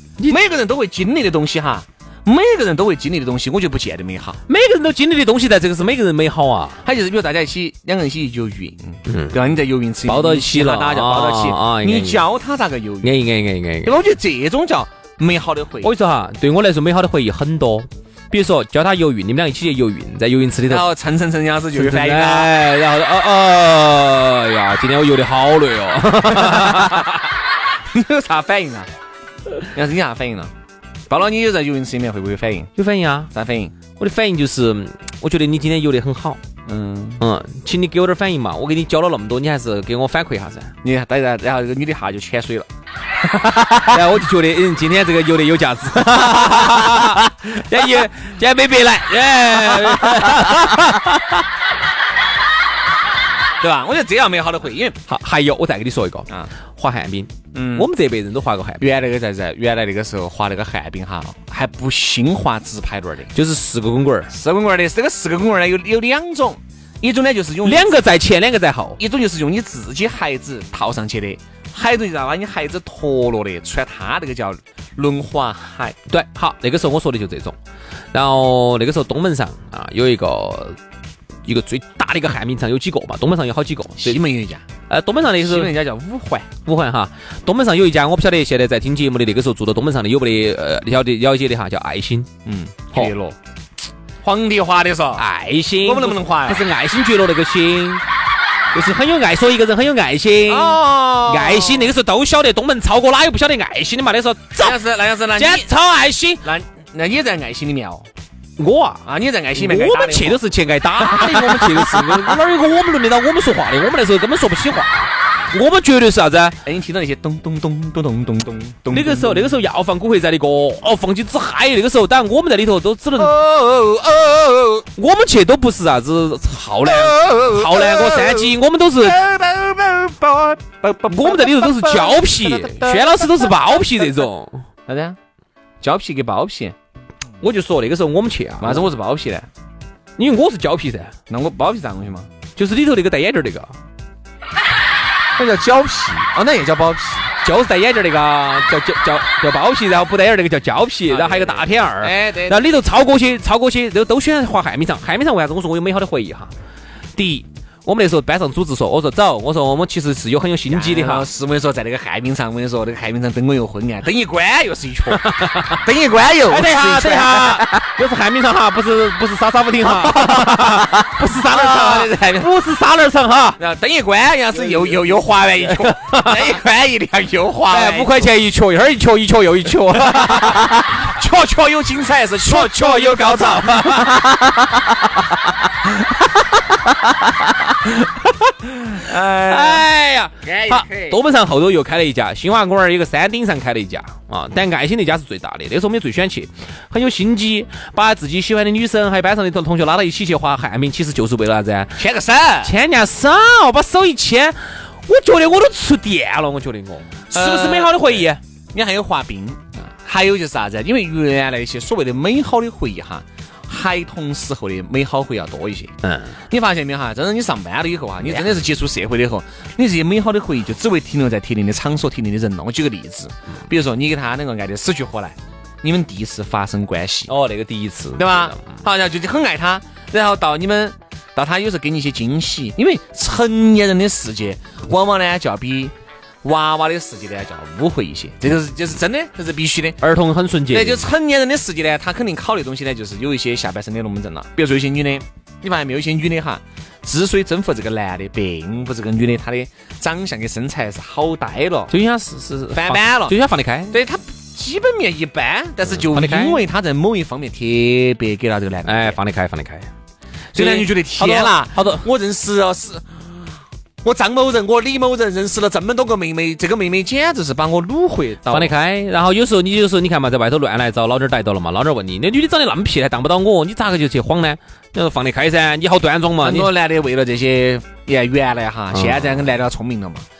每个人都会经历的东西哈，每个人都会经历的东西，我觉得不见得美好。每个人都经历的东西，在这个是每个人美好啊。还就是比如大家一起两个人一起去游泳，对吧？你在游泳池抱嗯到一起了大家抱到啊啊一起，应该你教他咋个游泳，安逸安逸安逸安逸对。吧？我觉得这种叫美好的回忆我。跟你说哈，对我来说美好的回忆很多，比如说教他游泳，你们俩一起去游泳，在游泳池里头然后蹭蹭蹭样子就就会是翻一个。哎，然后哦哦呀，今天我游的好累哦。你有 啥反应啊？要是你啥反应了？包老，你有在游泳池里面会不会反应？ 有反应啊？啥反应？我的反应就是，我觉得你今天游的很好，嗯，嗯，请你给我点反应嘛。我给你教了那么多，你还是给我反馈一 下噻。你大家，然后这个女的哈就潜水了。然后我就觉得，嗯，今天这个游的有价值， 今天游今天没白来，哎耶。对吧？我觉得这样美好的回忆，因为好，还有我再给你说一个啊，滑旱冰，嗯，我们这辈人都滑过旱冰，原来那个啥子？原来那个时候滑那个旱冰哈，还不兴滑直排轮的，就是四个滚滚儿，四个滚棍儿的。这个四个滚棍儿呢，有有两种，一种呢就是用两个在前，两个在后，一种就是用你自己孩子套上去的，还有一种就是把你孩子脱落的，穿他那个叫轮滑鞋。对，好，那个时候我说的就这种。然后那个时候东门上啊有一个一个最大的一个旱冰场，有几个嘛？东门上有好几个。西最门有一家，呃，东门上那个时西候门有一家叫五环，五环哈，东门上有一家，我不晓得现在在听节目的那个时候住到东门上的有没得呃了解了解的哈，叫爱心，嗯，好绝了，皇帝滑的说，爱心，我们能不能啊滑不 呀？是爱新觉罗那个心，就是很有爱，说一个人很有爱心。哦哎爱心那个时候都晓得，东门超哥哪有不晓得爱心的嘛？那时候走那，要是那要是那今天你超爱心，那那你在爱心里面哦，我啊。啊，你在爱心里面该我打们的哦去都是去挨打 的，我们去的是哪有个我们轮得到我们说话的？我们那时候根本说不起话，我们绝对是啥子？啊哎，你听到那些咚咚咚咚咚咚咚咚，那个时候，那个时候要放古惑仔的歌，哦，放起之嗨。那个时候，当然我们在里头都只能，哦哦哦我们去都不是啥子浩南、浩南哥山鸡，我们都是我们在里头都是胶皮，轩老师都是包皮这种。啥子啊？胶皮跟包皮，我就说那个时候我们去啊，为啥子我是包皮呢？因为我是胶皮噻，那我包皮啥东西嘛？就是里头那个戴眼镜儿那个，那叫胶皮啊，哦那也叫包皮。 就是戴眼镜儿那个叫叫叫叫包皮，然后不戴眼儿那个叫胶皮，然后还有个大片儿，哎啊对对然后里头超过去超过去都都喜欢滑旱冰场，旱冰场为啥子？我说我有美好的回忆哈。第一，我们那时候班上组织说，我说走，我说我们其实是有很有心机的哈。哎是我跟你说，在那个旱冰场，我跟你说，那个旱冰场灯光又昏暗，灯一关又是 一圈，灯一关又哎，等一下，是等一圈下，又是旱冰场哈，不是不是沙沙舞厅 哈，不是沙啊轮场这是旱哈，冰不是沙轮场哈，然后灯一关，要是又又又滑完一 圈，灯一关一亮又滑完一哎，圈，五块钱一球，一会儿一球，一球又一球，确确有精彩，是确确球有高潮。哎，哎呀，好好，，东门上后头又开了一家，新华公园有个山顶上开了一家啊，但爱心那家是最大的，那时候我们最喜欢去，很有心机，把自己喜欢的女生还有班上的同同学拉到一起去滑旱冰，其实就是为了啥子？牵个手，牵人家手，把手一牵，我觉得我都触电了，我觉得我是不是美好的回忆？呃你还有滑冰，还有就是啥子？啊因为原来一些所谓的美好的回忆哈，孩童时候的美好回忆要多一些。嗯，你发现没有哈？真的，你上班了以后哈，啊你真的是接触社会了以后，你这些美好的回忆就只会停留在特定的场所、特定的人了。我举个例子，嗯比如说你跟他两个爱得死去活来，你们第一次发生关系，哦，那个第一次，对吧？好，然后就很爱他，然后到你们到他有时候给你一些惊喜，因为成年人的世界往往呢就要比娃娃的世界呢就要污秽一些，这就是这是真的，这是必须的。儿童很纯洁，对，就成年人的世界呢，他肯定考虑的东西呢，就是有一些下半身的龙门阵了。比如说有些女的，你发现没有？有些女的哈，之所以征服这个男的，并不是这个女的她的长相跟身材是好呆了，就像是是翻版了就像放得开，对嗯她基本面一般，但是就放得开因为她在某一方面特别给到这个男的，哎，放得开，放得开，所以呢，你觉得天啦，好多好多我认识了是。我张某人，我李某人认识了这么多个妹妹，这个妹妹简直是把我掳回到放得开。然后有时候你就说，你看嘛，在外头乱来找老点儿逮到了嘛，老点儿问你，那女的长得那么屁，还当不到我，你咋个就去晃呢？你说放得开噻，你好端庄嘛，很你啊多男的为了这些，你看原来哈，现在跟男的要聪明了嘛。